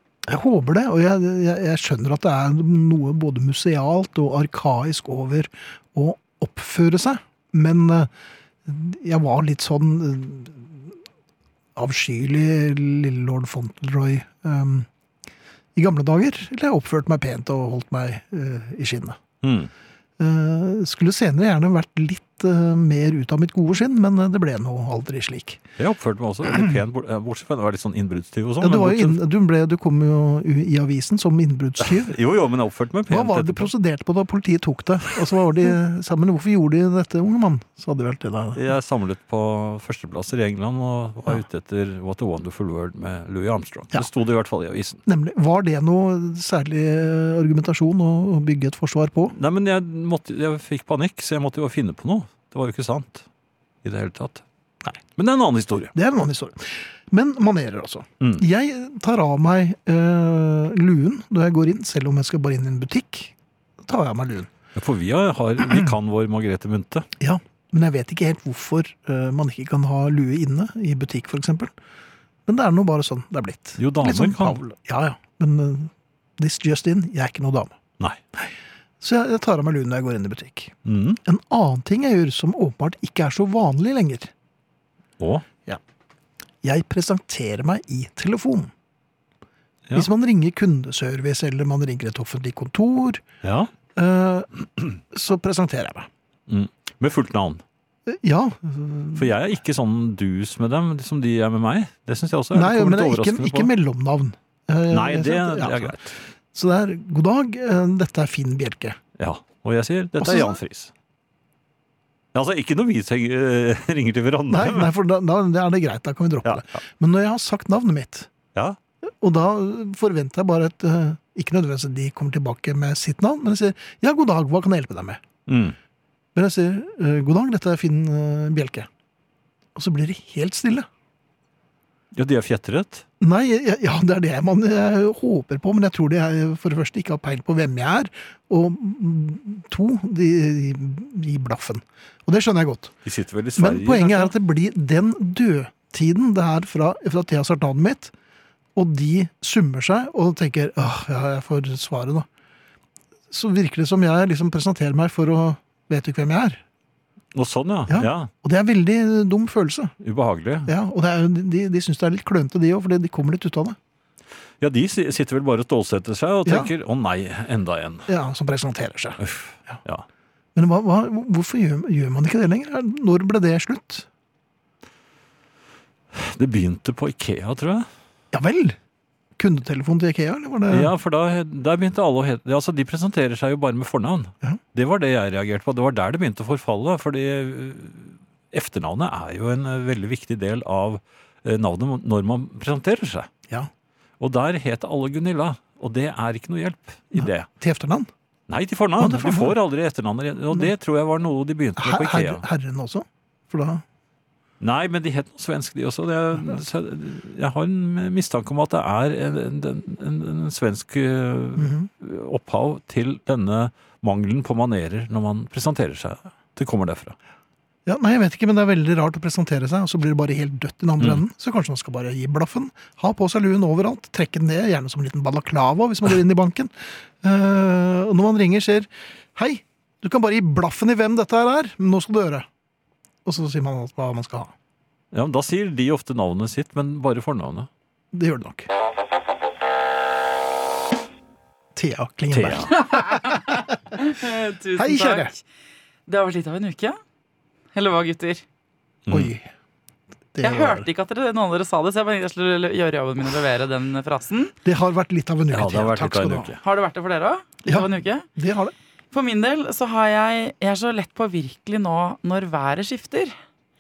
Jeg håper det, og jeg, jeg, jeg skjønner at det er noe både musealt og arkaisk over å oppføre seg, men eh, jeg var litt sånn eh, avskyelig lille lord Fauntleroy eh, i gamle dager. Eller jeg oppførte meg pent og holdt meg eh, i skinnet. Hmm. Eh, skulle senere gjerne vært litt eh, mer ut av mitt gode skinn, men eh, det ble nå aldri slik. Jeg oppførte meg også veldig pent, bort- eh, bortsett fra at jeg var litt sånn innbruddstyv og sånn. Ja, du, men var jo bortsett- inn, du, ble, du kom jo i avisen som innbruddstyv. Jo, jo, men jeg oppførte meg pent. Hva var det de etterpå. prosederte på da politiet tok det? Og så var de sammen Hvorfor gjorde de dette, unge mann? Så hadde de vært det der. Jeg samlet på førsteplasser i England og var ute etter What a Wonderful World med Louis Armstrong. Ja. Det sto det i hvert fall i avisen. Nemlig, Var det noe særlig argumentasjon å å bygge et forsvar på? Nei, men jeg, måtte, jeg fikk panikk, så jeg måtte jo finne på noe. Det var jo ikke sant i det hele tatt. Nei. Men det er en annen historie. Det er en annen historie. Men manerer, altså. Mm. Jeg tar av meg eh, luen når jeg går inn, selv om jeg skal bare inn i en butikk. Da tar jeg av meg luen. For vi, har, vi kan vår Margrethe Munthe. Ja, Men jeg vet ikke helt hvorfor eh, man ikke kan ha lue inne i butikk, f.eks. Men det er nå bare sånn det er blitt. Jo, damer Litt sånn kan. Paul- Ja, ja. Men eh, this just in, jeg er ikke noe dame. Nei. Så jeg, jeg tar av meg luen når jeg går inn i butikk. Mm. En annen ting jeg gjør som åpenbart ikke er så vanlig lenger. Og Jeg presenterer meg i telefon. Ja. Hvis man ringer kundeservice eller man ringer et offentlig kontor, ja. eh, så presenterer jeg meg. med fullt navn. Eh, Ja. For jeg er ikke sånn dus med dem som de er med meg. Det syns jeg også. Nei, kommer men det litt er ikke, overraskende ikke på. mellomnavn. Eh, Nei, jeg det, sier at- det ja, er så- greit. Så det er 'god dag, eh, dette er Finn Bjelke'. Ja, og jeg sier dette Også- sånn. er Jan Friis. Ja, Altså, ikke når vi trenger- ringer til hverandre. Nei, nei for da, da er det greit, da kan vi droppe Ja, det. Men når jeg har sagt navnet mitt, ja. Og da forventer jeg bare at eh, ikke nødvendigvis at de kommer tilbake med sitt navn, men jeg sier 'ja, god dag, hva kan jeg hjelpe deg med?' Mm. Men jeg sier eh, 'god dag, dette er Finn eh, Bjelke'. Og så blir det helt stille. Ja, de er fjetret. Nei, ja, ja, det er det man eh, håper på, men jeg tror de er- for det første ikke har peil på hvem jeg er, og mm, to, de, de gir blaffen. Og det skjønner jeg godt. De sitter vel i Sverige. Men poenget er kanskje? at det blir den dødtiden det er fra, fra Thea Sartanen mitt, og de summer seg og tenker åh, ja, jeg får svaret nå. Så virker det som jeg liksom presenterer meg for å vet du ikke hvem jeg er. Og sånn, ja. Ja. ja. Og det er en veldig dum følelse. Ubehagelig. Ja, og det er, jo- de, de syns det er litt klønete, de òg, for de kommer litt ut av det. Ja, de si- sitter vel bare og stålsetter seg og Ja. tenker 'å nei, enda en'. Ja, Som presenterer seg. Uff. Ja. Ja. Men hva, hva, hvorfor gjør, gjør man ikke det lenger? Er- Når ble det slutt? Det begynte på Ikea, tror jeg. Ja vel! Kundetelefon til Ikea, eller var det Ja, for da, der begynte alle å hete Altså, de presenterer seg jo bare med fornavn. Ja. Det var det jeg reagerte på. Det var der det begynte å forfalle. Fordi øh, efternavnet er jo en øh, veldig viktig del av øh, navnet når man presenterer seg. Ja. Og der het alle Gunilla. Og det er ikke noe hjelp i Nei. det. til etternavn? Nei, til Å, fornavn. til Du får aldri etternavn. Og det tror jeg var noe de begynte med Her, på Ikea. her, herren også? For da Nei, men de het noe svensk, de også. Det er, så jeg har en mistanke om at det er en, en, en, en svensk øh, mhm. opphav til denne mangelen på manerer når man presenterer seg. Det kommer derfra. Ja, nei, jeg vet ikke, men det er veldig rart å presentere seg, og så blir det bare helt dødt i den andre Mm. enden. Så kanskje man skal bare gi blaffen, ha på seg luen overalt, trekke den ned, gjerne som en liten balaklava hvis man går inn i banken. Eh, og når man ringer, sier Hei, du kan bare gi blaffen i hvem dette her er, men nå skal du høre. Og så sier man alt hva man skal ha. Ja, men Da sier de ofte navnet sitt, men bare fornavnet. Det gjør det nok. Thea Klingenberg. Thea. Eh, Tusen Hei, kjære. takk. Det har vært litt av en uke. Eller hva, gutter? Mm. Oi. Det, jeg var- hørte ikke at dere, noen av dere sa det, så jeg bare tenkte jeg skulle gjøre jobben min og levere den frasen. det har vært litt av en uke, Ja, det har Thea. vært Takk litt av skal du en ha. uke. Har det vært det for dere òg? Ja. En uke? Det har det. For min del så har jeg Jeg er så lett påvirkelig nå når været skifter.